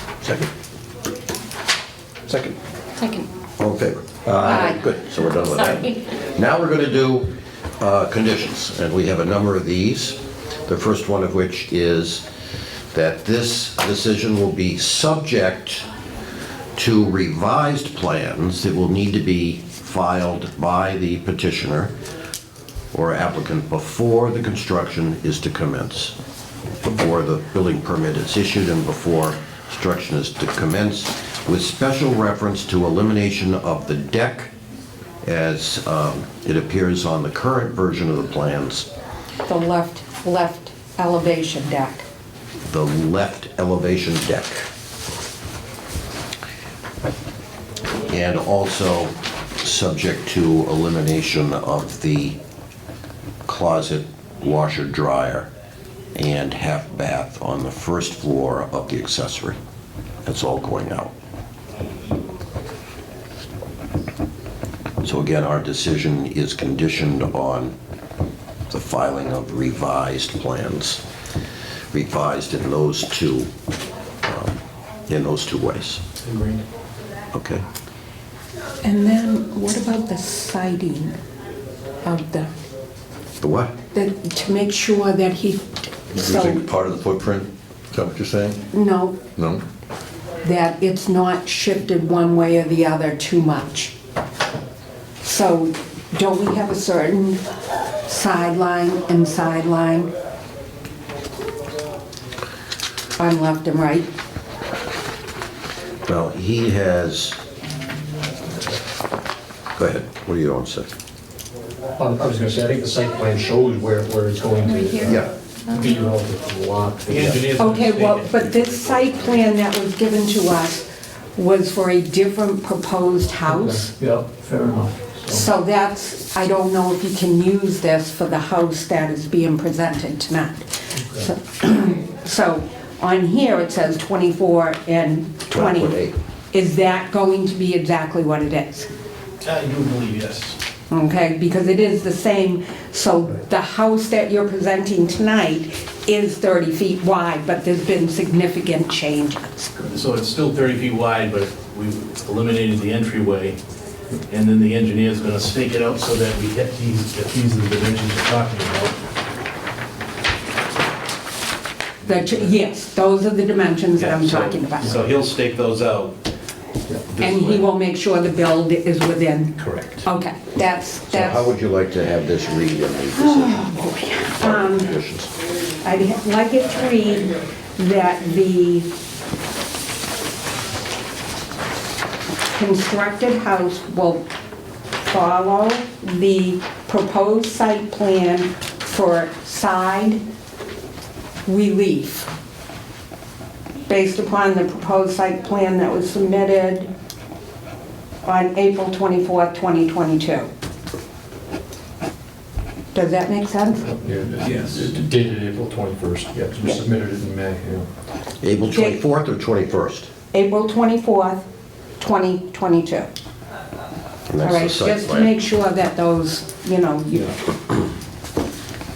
second. Second, Second. all in favor? Aye. Good, so we're done with Sorry. that. Now we're going to do uh, conditions, and we have a number of these. The first one of which is that this decision will be subject to revised plans that will need to be filed by the petitioner or applicant before the construction is to commence, before the building permit is issued and before construction is to commence, with special reference to elimination of the deck as um, it appears on the current version of the plans, The left, left elevation deck. the left elevation deck. And also subject to elimination of the closet washer dryer and half bath on the first floor of the accessory. That's all going out. So again, our decision is conditioned on the filing of revised plans, revised in those two, um, in those two ways. Okay. And then what about the siding of the, The what? the- to make sure that he, so, Using part of the footprint, is that what you're saying? no, No? that it's not shifted one way or the other too much. So don't we have a certain sideline and sideline? On left and right? Well, he has, go ahead, what do you want to say? Um, I was gonna say, I think the site plan shows where, where it's going to. Yeah. uh, Be relative to the lot. The engineer's Okay, well, mistaken. but this site plan that was given to us was for a different proposed house. Yeah, fair enough. So, So that's, I don't know if you can use this for the house that is being presented tonight. So- So on here, it says 24 and 20. 12.8. Is that going to be exactly what it is? I do Uh, believe, yes. Okay, because it is the same, so the house that you're presenting tonight is 30 feet wide, but there's been significant changes. So it's still 30 feet wide, but we eliminated the entryway, and then the engineer's going to stake it out so that we hit these, that these are the dimensions we're talking about. The ch- Yes, those are the dimensions that I'm Yeah, so- talking about. So he'll stake those out. And he will make sure the build is within, Correct. okay, that's, So how that's, would you like to have this read in the decision? Oh, Um, Part of the conditions. I'd ha- like it to read that the constructed house will follow the proposed site plan for side relief based upon the proposed site plan that was submitted on April 24th, 2022. Does that make sense? yes. Dated April 21st, yeah, 'cause we submitted it in May, yeah. April Okay. 24th or 21st? April 24th, 2022. All And that's the right, site just to plan. make sure that those, you know, you-